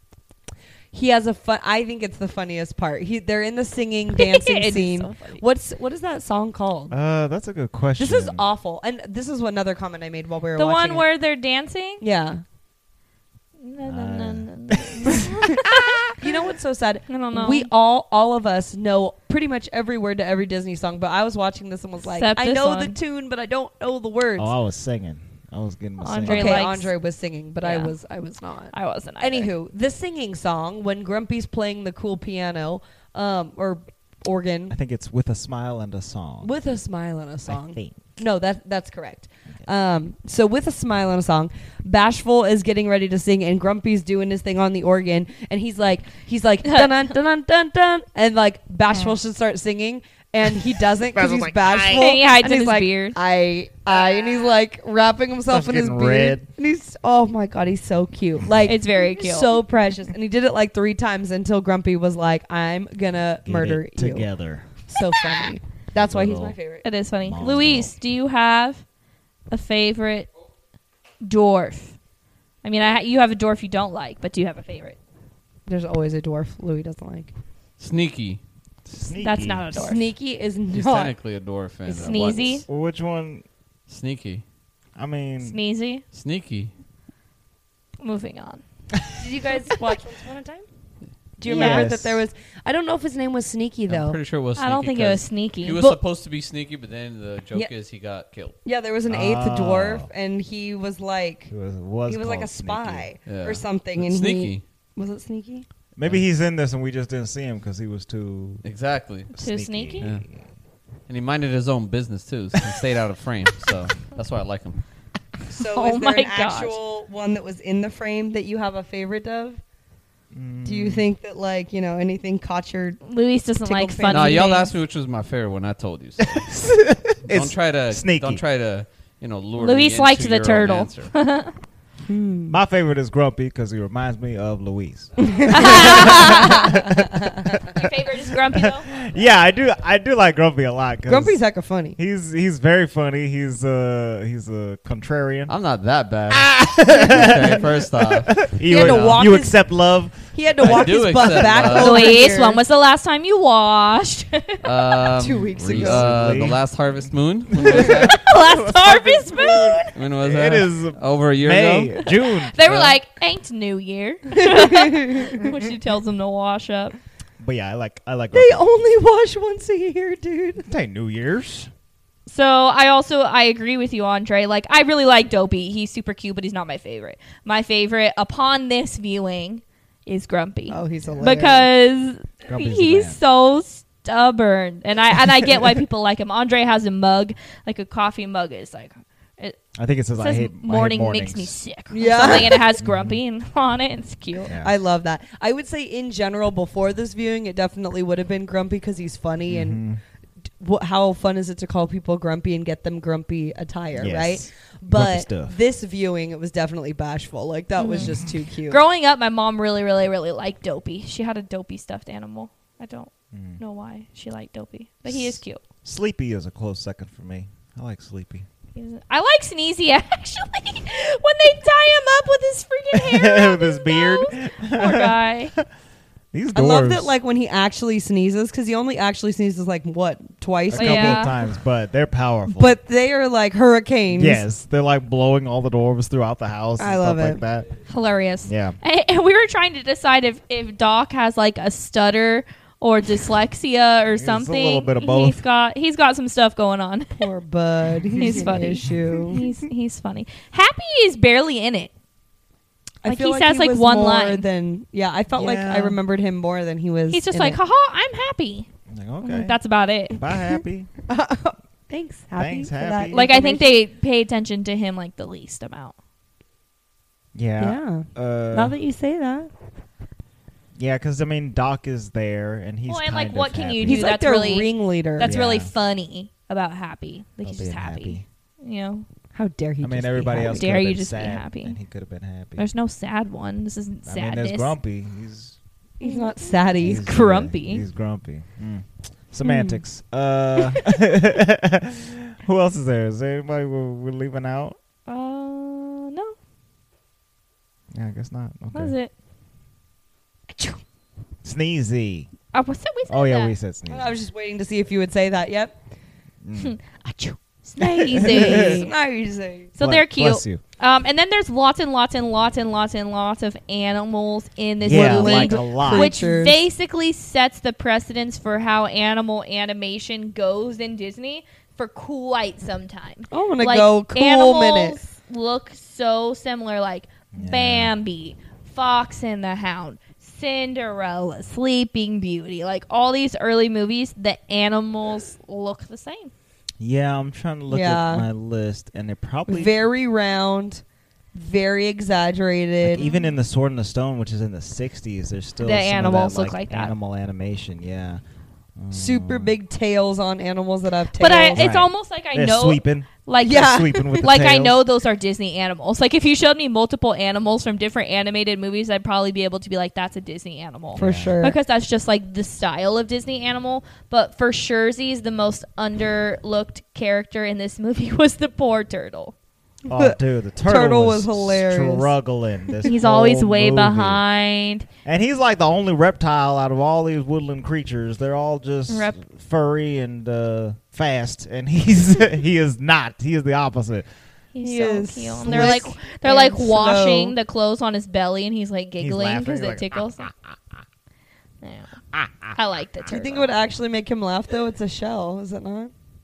he has a fun. I think it's the funniest part. He they're in the singing It dancing is scene. so funny. What's what is that song called? Uh, that's a good question. this is awful. And this is another comment I made while we were The watching one it. where they're dancing? yeah. No, no, no, Uh. no, no. You know what's so sad? I don't know. We all, all of us know pretty much every word to every Disney song, but I was watching this and was like, Except I this know the one. tune, but I don't know the words. Oh, I was singing. I was getting my Andre okay, singing. likes- Andre was singing, but I Yeah. was I was not. I wasn't. either. Anywho, the singing song when Grumpy's playing the cool piano um, or I organ think it's with a smile and a song. with a smile and a I song. think. No, that that's correct. Okay. Um, so with a smile and a song, Bashful is getting ready to sing, and Grumpy's doing his thing on the organ, and he's like, he's like, dun dun dun dun dun, dun, and like Bashful should start singing, and he doesn't because he's bashful. He hides and in he's his like, beard. I, I, and he's like wrapping himself Stuff's in his getting beard, red. and he's, oh my god, he's so cute. Like It's very cute. so precious, and he did it like three times until Grumpy was like, I'm gonna Get murder it you. together. So funny. That's why he's Little- my favorite. It is funny. Mom's Luis, do you have a favorite dwarf? I mean, I ha- you have a dwarf you don't like, but do you have a favorite? There's always a dwarf Louis doesn't like. Sneaky. That's not a dwarf. Sneaky is He's not. technically a dwarf. And Sneezy. Sneezy? Well, which one? Sneaky. I mean, Sneezy. Sneaky. Moving on. Did you guys watch Once Upon a Time? Do you Yes. remember that there was? I don't know if his name was Sneaky I'm though. pretty sure it was sneaky I don't think it was 'cause sneaky. He was But- supposed to be sneaky, but then the joke Yeah. is he got killed. yeah, there was an eighth Oh. dwarf, and he was like He was, was he was like a called Sneaky. spy Yeah. or something. And Sneaky. He, was it Sneaky? Maybe he's in this and we just didn't see him because he was too Exactly. Too sneaky? Yeah. And he minded his own business too, so he stayed out of frame. So that's why I like him. So Oh is there my an gosh. actual one that was in the frame that you have a favorite of? Mm. Do you think that like you know anything caught your? Luis doesn't Tickle like fancy. funny. Now y'all things. asked me which was my favorite when I told you. So don't It's try to sneaky. Don't try to you know lure. Luis me into likes the your own turtle. answer. My favorite is Grumpy because he reminds me of Luis. Your favorite is Grumpy, though? yeah, I do. I do like Grumpy a lot. 'cause Grumpy's hecka funny. He's he's very funny. He's uh he's a contrarian. Oh. I'm not that Ah! bad. okay, first off, You, had to walk you his- accept love. He had to I walk do his butt accept back that. over Luis, here. when was the last time you washed? um, Two weeks ago. uh, the Recently. last Harvest Moon. When was that? last harvest moon? When was It that? is over a year May, ago. June. They were Yeah. like, ain't New Year. when she tells them to wash up. But yeah, I like I like. They Grumpy. only wash once a year, dude. It ain't New Year's. So I also I agree with you, Andre. Like I really like Dopey. He's super cute, but he's not my favorite. My favorite upon this viewing is Grumpy Oh, he's hilarious. because Grumpy's the he's man. so stubborn, and I and I get why people like him. Andre has a mug, like a coffee mug. It's like it I think it says, I says hate I hate morning makes me mornings." sick. Yeah. Yeah, something, and it has Grumpy and on it. It's cute. Yeah. I love that. I would say in general, before this viewing, it definitely would have been grumpy because he's funny Mm-hmm. and. d- wh- How fun is it to call people grumpy and get them grumpy attire, Yes. right? Grumpy But stuff. this viewing, it was definitely bashful. Like that Mm. was just too cute. Growing up, my mom really, really, really liked Dopey. She had a Dopey stuffed animal. I don't Mm. know why she liked Dopey, but he is cute. Sleepy is a close second for me. I like Sleepy. He is- I like Sneezy actually. when they tie him up with his freaking hair, around With his beard. nose. poor guy. These I doors. love that, like when he actually sneezes, because he only actually sneezes like what a twice. couple Yeah. of times, but they're powerful. But they are like hurricanes. yes, they're like blowing all the doors throughout the house. And I love stuff it. Like that. Hilarious. Yeah. And, and we were trying to decide if if Doc has like a stutter or dyslexia or It's a something. little bit of both. He's got he's got some stuff going on. Poor bud. He's, He's an funny. issue. he's he's funny. Happy is barely in it. I Like, feel he says, like, was one more line. Than yeah, I felt like Yeah. I remembered him more than he was. He's just in like, it. haha, I'm happy. Mm, Like, okay. Mm-hmm. That's about it. Bye, Happy. thanks, Thanks, Happy. Like I think they pay attention to him like the least amount. Yeah. Yeah. Uh, now that you say that, yeah, because I mean, Doc is there, and he's Well, and, kind like, of what can you happy. do? he's like that's their really- ringleader. That's Yeah. really funny about Happy. Like About he's just being happy. You know, How dare he? I mean, just be everybody happy. else. Dare could've you been just be sad, happy. And he could have been happy. there's no sad one. This isn't I mean, sadness. there's Grumpy. He's He's not sad. He's He's uh, grumpy. Hmm. he's grumpy. Mm. Semantics. Uh, who else is there? Is there anybody we're, we're leaving out? Uh, no, Yeah, I guess not. that was Okay. it. Achoo. Sneezy. Oh, what's that? We said Oh yeah, that. we said sneezy. Uh, I was just waiting to see if you would say that. Yep. Mm. Achoo. Sneezy. Amazing. so Bless- they're cute. Bless you. Um, and then there's lots and lots and lots and lots and lots of animals in this yeah, movie, like a lot. which creatures. basically sets the precedence for how animal animation goes in Disney for quite some time. I want to go cool animals minute. Look so similar, like Yeah. Bambi, Fox and the Hound, Cinderella, Sleeping Beauty. Like all these early movies, the animals look the same. yeah, I'm trying to look Yeah. at my list, and it probably Very round, very exaggerated. like, even in the Sword and the Stone, which is in the '60s, there's still The some of that, animals look like that. Animal animation, yeah. super Mm. big tails on animals that have tails. But I, Right. it's almost like I They're know, sweeping. like Yeah. They're sweeping with the like I tails. know those are Disney animals. Like if you showed me multiple animals from different animated movies, I'd probably be able to be like, that's a Disney animal. for Yeah. sure. because that's just like the style of Disney animal. But for sure, Z's the most underlooked character in this movie was the poor turtle. Oh, dude, the turtle, Turtle was was, hilarious. Struggling. This He's always whole way movie. behind. and he's like the only reptile out of all these woodland creatures. They're all just Rep- furry and uh, fast, and he's he is not. He is the opposite. He's He so is cute. And they're like slick they're and like slow. washing the clothes on his belly, and he's like giggling laughing, because he's it like, tickles. Yeah. Ah, I like the Do turtle. you think it would actually make him laugh though? It's a shell, is it not?